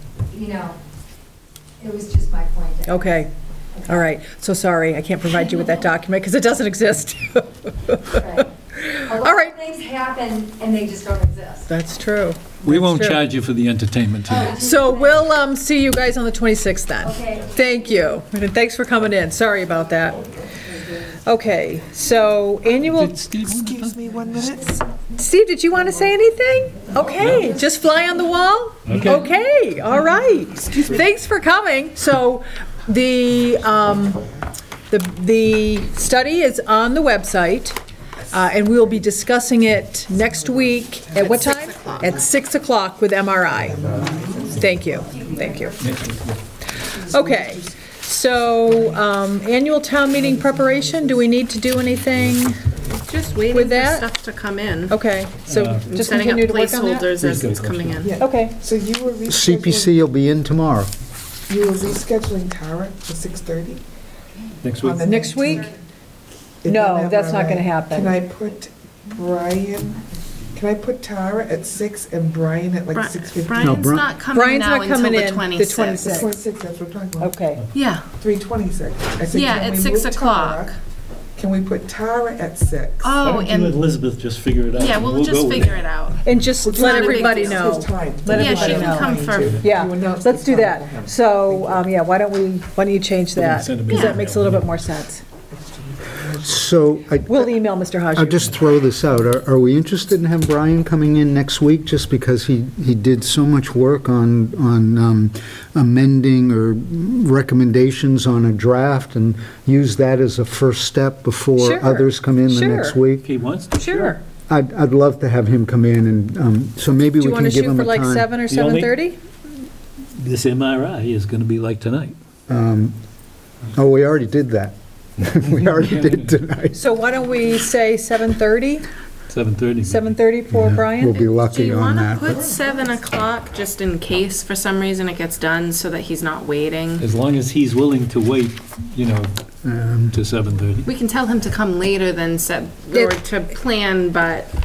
you know, it was just my point. that- Okay, all right. So sorry, I can't provide you with that document because it doesn't exist. Right. A All lot right. of things happen and they just don't exist. That's true. We That's won't true. charge you for the entertainment today. So we'll um, see you guys on the 26th then. Okay. Thank you. And thanks for coming in. Sorry about that. Okay, so annual, Did Steve want to- Excuse me one minute. Steve, did you want to say anything? Okay, just fly on the wall? Okay. Okay, all right. Thanks for coming. So the, um, the, the study is on the website, uh, and we'll be discussing it next week. At what time? At 6 o'clock with MRI. Thank you, thank you. Okay, so um, annual town meeting preparation, do we need to do anything? Just waiting With for that- stuff to come in. Okay, so I'm just setting up continue to work on that? placeholders as it's coming in. Okay, So you were rescheduling. CPC will be in tomorrow. You were rescheduling Tara for 6:30? Next on the next week? 19th? If No, I'm that's not gonna right. happen. Can I put Brian, can I put Tara at 6 and Brian at like Bri- 6:15? Brian's Bri- not coming Brian's now not until coming the in the 26th. 26th. 26, that's what we're talking about. okay. Yeah, 3:26. I said, yeah, can at we 6 move o'clock. Tara? Can we put Tara at 6? Why Oh, don't you and and, Elizabeth just figure it out? yeah, and we'll go just with figure it out. And just not let a big everybody deal. know. Let Yeah, she everybody can know. come for, You Yeah, announce let's the do time for that. him. So, um, yeah, why don't we, why don't you change that? send him an Because that email. makes a little bit more sense. So I, We'll email Mr. I'll Hodges. just throw this out. Are, are we interested in having Brian coming in next week just because he, he did so much work on, on um, amending or recommendations on a draft and use that as a first step before Sure, others come in the sure. next week? If he wants to. Sure. I'd, I'd love to have him come in and, um, so maybe Do we you want can to give shoot him for a like time. seven or The only- 7:30? This MRI is going to be like tonight. Oh, we already did that. We already did tonight. So why don't we say 7:30? 7:30. 7:30 for Yeah, We'll Brian? be do lucky you on want to that. but- put 7 o'clock just in case for some reason it gets done so that he's not waiting? As long as he's willing to wait, you know, Um, to 7:30. We can tell him to come later than set, or It- to plan, but